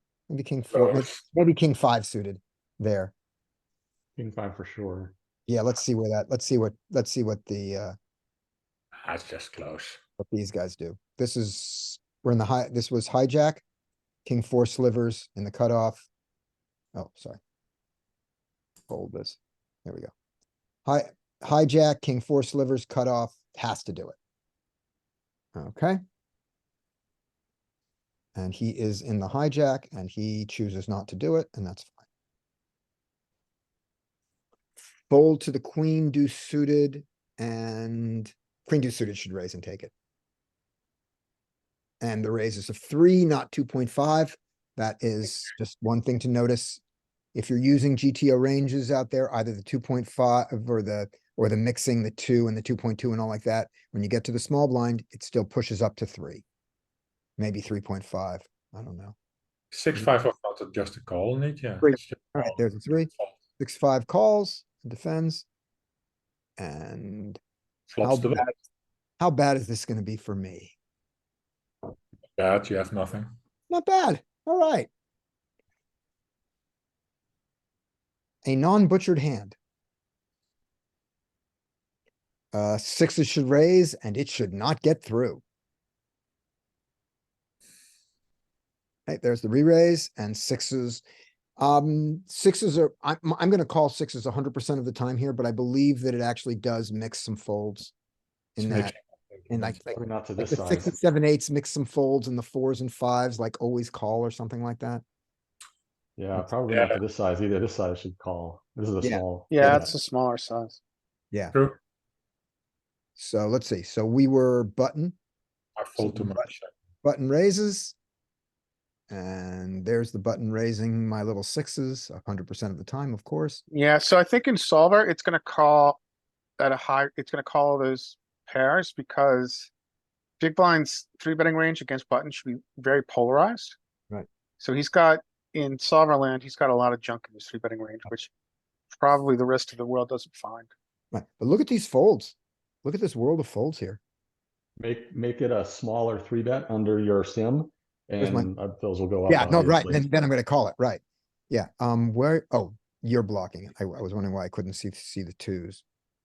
maybe king four, may- maybe king five suited there. King five for sure. Yeah, let's see where that, let's see what, let's see what the, uh, That's just close. what these guys do. This is, we're in the high, this was hijack, king four slivers in the cutoff. Oh, sorry. Fold this. There we go. Hi, hijack, king four slivers, cutoff, has to do it. Okay. And he is in the hijack and he chooses not to do it, and that's fine. Fold to the queen, do suited, and queen deuce suited should raise and take it. And the raise is a three, not two point five. That is just one thing to notice. If you're using GTO ranges out there, either the two point five or the, or the mixing the two and the two point two and all like that, when you get to the small blind, it still pushes up to three. Maybe three point five. I don't know. Mm-hmm. Six, five of not a- just a call, Nick, yeah. Great. It's just All right, call. there's a three. Six, five calls, defends. And how Flops the bad, how bad is this gonna be for me? bet, you have nothing. Not bad. All right. A non-butchered hand. Uh, sixes should raise and it should not get through. Hey, there's the re-raise and sixes. Um, sixes are, I'm, I'm gonna call sixes hundred percent of the time here, but I believe that it actually does mix some folds. It's In that, mixing. in like, like Probably not to like this the six and size. seven eights mix some folds and the fours and fives, like always call or something like that. Yeah, probably not Yeah. to this size either. This size should call. This is a Yeah. small. Yeah, bet. it's a smaller size. Yeah, True, so let's see. So we were button, I fold too much. button raises. And there's the button raising my little sixes a hundred percent of the time, of course. Yeah, so I think in solver, it's gonna call at a high, it's gonna call those pairs because big blind's three betting range against button should be very polarized. Right. So he's got, in solver land, he's got a lot of junk in his three betting range, which probably the rest of the world doesn't find. Right, but look at these folds. Look at this world of folds here. Make, make it a smaller three bet under your sim Where's my- and uh, those will go up. Yeah, no, right, obviously. then, then I'm gonna call it, right. Yeah, um, where, oh, you're blocking it. I, I was wondering why I couldn't see, see the twos